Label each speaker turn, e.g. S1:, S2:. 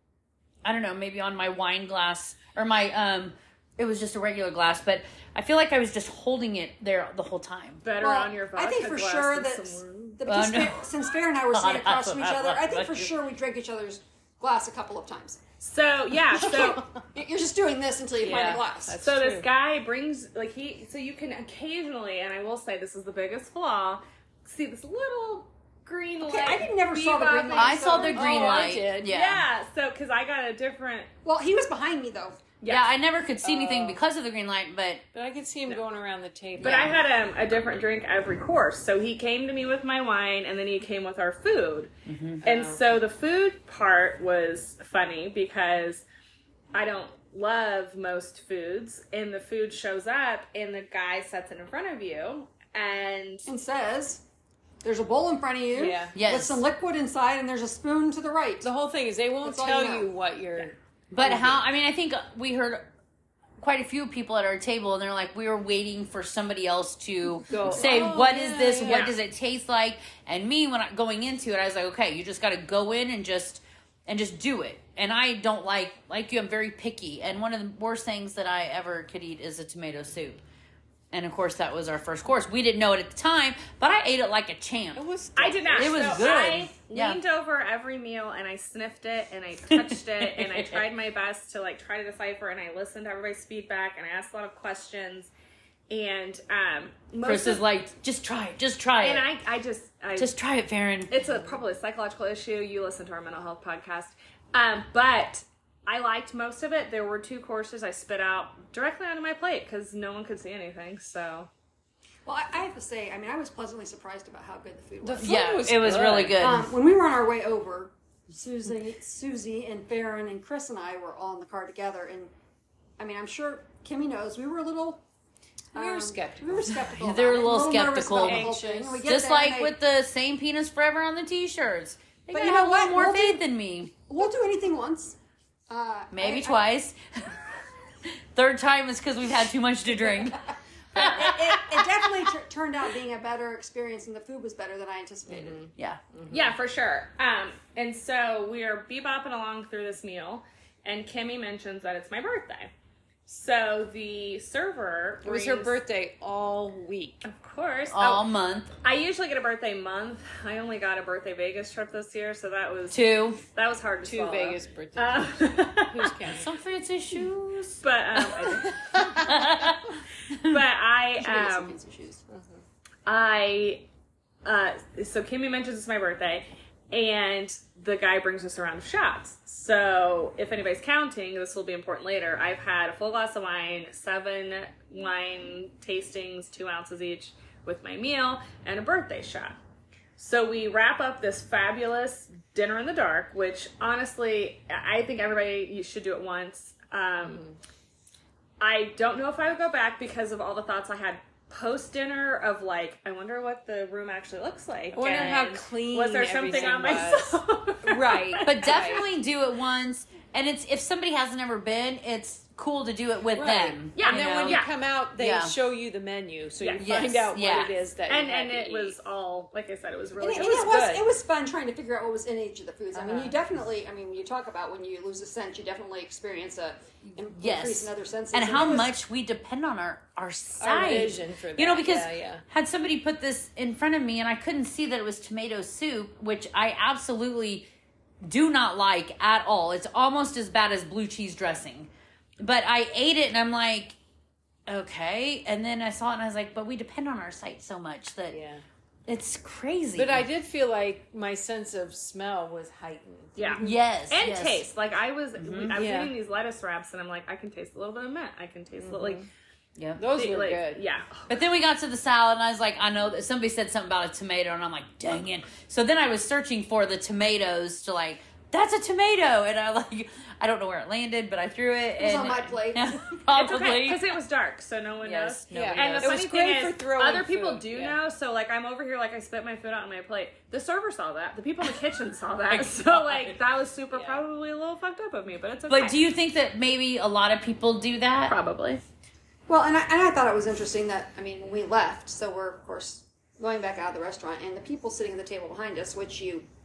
S1: I don't know, maybe on my wine glass or my, um, it was just a regular glass, but I feel like I was just holding it there the whole time.
S2: Better
S3: Well,
S2: on your vodka
S3: I think for
S2: glass
S3: sure
S2: than
S3: that
S2: some room.
S3: the,
S1: Oh,
S3: because
S1: no.
S3: Fa- since Fair and I were
S1: God,
S3: sitting across from each
S1: I
S3: other, I think
S1: love
S3: for
S1: you.
S3: sure we drank each other's glass a couple of times.
S2: So yeah, so
S3: You're just doing this until you find
S4: Yeah,
S3: a glass.
S4: that's-
S2: so this
S4: true.
S2: guy brings like he so you can occasionally, and I will say this is the biggest flaw. See this little green
S3: Okay,
S2: light.
S3: I didn't- never saw the green
S2: bebopping
S3: light.
S1: I saw the
S3: Oh,
S1: green
S4: I
S1: light.
S4: did.
S1: Yeah.
S2: Yeah.
S1: yeah.
S2: so because I got a different.
S3: Well, he was behind me though.
S1: I never could see anything
S4: Oh.
S1: because of the green light, but
S4: But I could see him going around the table.
S2: But I had um, a different drink every course. So he came to me with my wine, and then he came with our food. And so the food part was funny because I don't love most foods, and the food shows up, and the guy sets it in front of you, and
S3: and says, "There's a bowl in front of you
S4: Yeah.
S1: Yes.
S3: with some liquid inside, and there's a spoon to the right."
S4: the whole thing is they won't
S3: That's all
S4: tell
S3: you know.
S4: you what you're.
S1: But how? I mean, I think we heard quite a few people at our table, and they're like, we were waiting for somebody else to
S4: Go,
S1: say,
S4: "Oh,
S1: "What is
S4: yeah,
S1: this? What
S2: yeah."
S1: does it taste like?" And me, when I, going into it, I was like, "Okay, you just got to go in and just and just do it." And I don't like like you. I'm very picky, and one of the worst things that I ever could eat is a tomato soup. And of course, that was our first course. We didn't know it at the time, but I ate it like a champ.
S4: It was.
S2: I did not.
S1: It was
S2: so
S1: good.
S2: I
S1: Yeah.
S2: leaned over every meal and I sniffed it and I touched it and I tried my best to like try to decipher and I listened to everybody's feedback and I asked a lot of questions. And um, most
S1: Chris
S2: of-
S1: is like, just try it, just try
S2: and
S1: it,
S2: I, I just, I
S1: just try it, Farron.
S2: it's a probably a psychological issue. You listen to our mental health podcast, um, but I liked most of it. There were two courses I spit out directly onto my plate because no one could see anything. So
S3: Well, I, I have to say, I mean, I was pleasantly surprised about how good the food was.
S4: food
S1: yeah, it was really good. Mm-hmm.
S3: Um, when we were on our way over, Susie, Susie and Farron and Chris and I were all in the car together, and I mean, I'm sure Kimmy knows we were a little.
S4: We were
S3: um,
S4: skeptical.
S3: We were skeptical.
S1: They were
S3: about
S1: a
S3: it,
S1: little
S3: nervous
S1: skeptical.
S3: about the whole thing, and we get
S1: just
S3: there and
S1: like
S3: they-
S1: with the same penis forever on the t-shirts. They
S3: But
S1: gotta
S3: you know
S1: have a little
S3: what?
S1: more
S3: We'll
S1: faith than me.
S3: we'll do anything once. Uh,
S1: Maybe
S3: I- I-
S1: twice. Third time is because we've had too much to drink.
S3: it, it definitely tur turned out being a better experience, and the food was better than I anticipated.
S1: yeah.
S2: yeah, for sure. Um, and so we are bebopping along through this meal, and Kimmy mentions that it's my birthday. So the server
S4: It was her
S2: brings-
S4: birthday all week.
S2: Of course,
S1: All
S2: Oh,
S1: month.
S2: I usually get a birthday month. I only got a birthday Vegas trip this year, so that was
S1: Two.
S2: that was hard to
S4: Two
S2: swallow.
S4: Vegas birthdays.
S2: Uh,
S4: Who's counting?
S1: Some fancy shoes.
S2: but um, I- but
S3: Maybe
S2: I
S3: some
S2: um,
S3: fancy shoes.
S2: I uh, so Kimmy mentions it's my birthday, and the guy brings us a round of shots. So if anybody's counting, this will be important later. I've had a full glass of wine, seven wine tastings, two ounces each, with my meal and a birthday shot. So we wrap up this fabulous dinner in the dark, which honestly, I I think everybody you should do it once. Um,
S4: Mm-hmm.
S2: I don't know if I would go back because of all the thoughts I had post dinner of like, I wonder what the room actually looks like. I
S4: wonder how clean
S2: was there something
S4: everything
S2: on
S4: was.
S2: myself?
S4: Right.
S1: But definitely do it once. And it's if somebody hasn't ever been, it's cool to do it with
S4: Right.
S1: them.
S2: Yeah.
S4: And then
S2: You
S4: when
S2: know?
S4: you
S2: Yeah.
S4: come out, they
S1: Yeah.
S4: show you the menu, so you
S2: Yeah.
S1: Yes.
S4: find out
S1: Yeah.
S4: what it is that you
S2: and
S4: had
S2: and
S4: to
S2: it
S4: eat.
S2: was all like I said, it was
S3: And
S2: really
S3: it, and
S2: good.
S3: it was
S4: good.
S3: it was fun trying to figure out what was in each of the foods. I mean,
S4: Uh-huh.
S3: you definitely, I mean, when you talk about when you lose a sense, you definitely experience a in- increase
S1: Yes.
S3: in other senses.
S1: And how
S3: it was-
S1: much we depend on our, our sight.
S4: vision for
S1: You know,
S4: that.
S1: because
S4: Yeah, yeah.
S1: had somebody put this in front of me and I couldn't see that it was tomato soup, which I absolutely do not like at all. It's almost as bad as blue cheese dressing. But I ate it and I'm like, okay. And then I saw it and I was like, but we depend on our sight so much that
S4: yeah.
S1: it's crazy.
S4: But I did feel like my sense of smell was heightened.
S2: yeah.
S1: Yes.
S2: And
S1: yes.
S2: taste. Like I was, I was
S4: Mm-hmm. Yeah.
S2: eating these lettuce wraps, and I'm like, I can taste a little bit of mint. I can taste a little, like
S1: Yep.
S4: Mm-hmm. Those were
S2: like,
S4: good.
S2: Yeah.
S1: But then we got to the salad, and I was like, I know that somebody said something about a tomato, and I'm like, dang it. So then I was searching for the tomatoes to like, that's a tomato, and I like, I don't know where it landed, but I threw it.
S3: was
S1: and,
S3: on my plate.
S2: It's
S1: probably.
S2: okay because it was dark, so no one
S1: yes.
S2: knows.
S1: nobody
S4: Yeah.
S2: And
S1: knows.
S2: the
S4: It was
S2: funny
S4: great
S2: thing
S4: for
S2: is,
S4: throwing
S2: other people
S4: food,
S2: do
S4: yeah.
S2: know. So like, I'm over here, like I spit my food out on my plate. The server saw that. The people in the kitchen saw that. so
S1: God.
S2: like, that was super
S4: Yeah.
S2: probably a little fucked up of me, but it's okay.
S1: but do you think that maybe a lot of people do that?
S2: probably?
S3: Well, and I, and I thought it was interesting that I mean, when we left, so we're of course going back out of the restaurant, and the people sitting at the table behind us, which you,